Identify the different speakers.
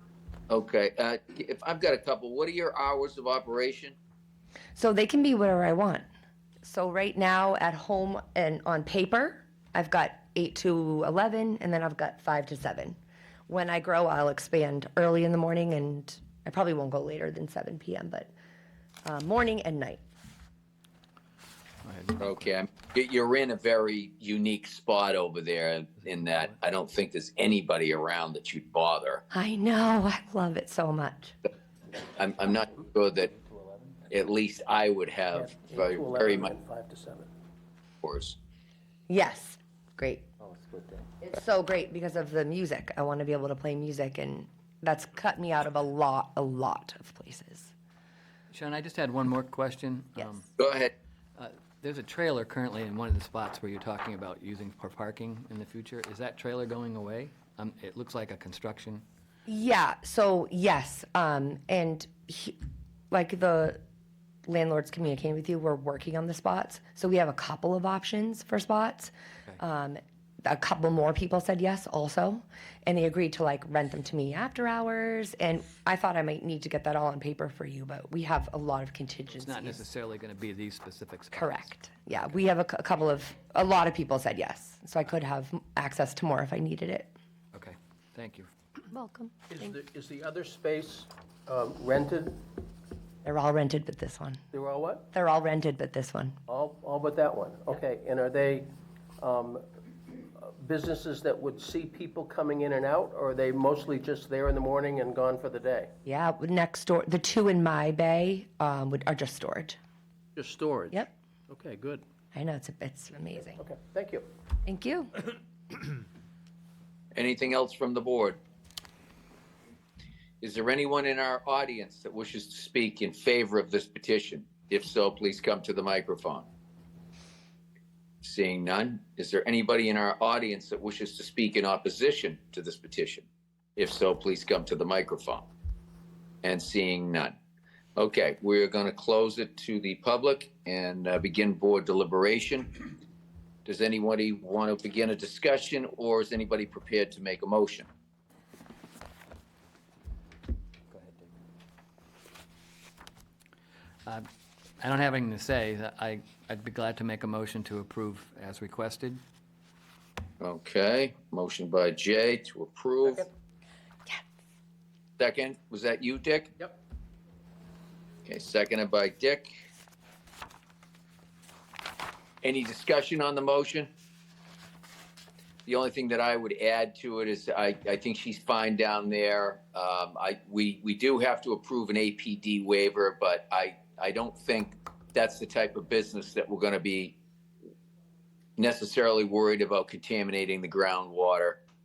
Speaker 1: Okay, uh, if, I've got a couple, what are your hours of operation?
Speaker 2: So they can be whatever I want. So right now at home and on paper, I've got 8 to 11 and then I've got 5 to 7. When I grow, I'll expand early in the morning and I probably won't go later than 7 p.m., but uh, morning and night.
Speaker 1: Okay, I'm- you- you're in a very unique spot over there in that I don't think there's anybody around that you'd bother.
Speaker 2: I know, I love it so much.
Speaker 1: I'm, I'm not sure that at least I would have very, very much
Speaker 3: Five to seven.
Speaker 1: hours.
Speaker 2: Yes, great. It's so great because of the music. I want to be able to play music and that's cut me out of a lot, a lot of places.
Speaker 4: Sean, I just had one more question.
Speaker 2: Yes.
Speaker 4: Um,
Speaker 1: Go ahead.
Speaker 4: uh, There's a trailer currently in one of the spots where you're talking about using for parking in the future. Is that trailer going away? Um, It looks like a construction.
Speaker 2: Yeah, so yes, um, and he, like the landlord's communicating with you, we're working on the spots. So we have a couple of options for spots. Um, a couple more people said yes also, and they agreed to like rent them to me after hours. And I thought I might need to get that all on paper for you, but we have a lot of
Speaker 4: It's not
Speaker 2: contingencies.
Speaker 4: necessarily going to be these specific spots.
Speaker 2: Correct. Yeah, we have a, cou- a couple of, a lot of people said yes. So I could have access to more if I needed it.
Speaker 4: Okay, thank you.
Speaker 2: Welcome.
Speaker 3: Is the, is the other space um, rented?
Speaker 2: They're all rented but this one.
Speaker 3: They were all what?
Speaker 2: They're all rented but this one.
Speaker 3: All, all but that one? Okay, and are they um, businesses that would see people coming in and out, or are they mostly just there in the morning and gone for the day?
Speaker 2: Yeah, w- next door, the two in my bay um, would, are just storage.
Speaker 3: Just storage?
Speaker 2: Yep.
Speaker 3: Okay, good.
Speaker 2: I know, it's, a- it's amazing.
Speaker 3: Okay, thank you.
Speaker 2: Thank you.
Speaker 1: Anything else from the board? Is there anyone in our audience that wishes to speak in favor of this petition? If so, please come to the microphone. Seeing none, is there anybody in our audience that wishes to speak in opposition to this petition? If so, please come to the microphone. And seeing none. Okay, we're going to close it to the public and uh, begin board deliberation. Does anybody want to begin a discussion or is anybody prepared to make a motion?
Speaker 4: I don't have anything to say. I, I'd be glad to make a motion to approve as requested.
Speaker 1: Okay, motion by Jay to approve. Second, was that you, Dick?
Speaker 3: Yep.
Speaker 1: Okay, seconded by Dick. Any discussion on the motion? The only thing that I would add to it is I, I think she's fine down there. Um, I, we, we do have to approve an APD waiver, but I, I don't think that's the type of business that we're gonna be necessarily worried about contaminating the groundwater.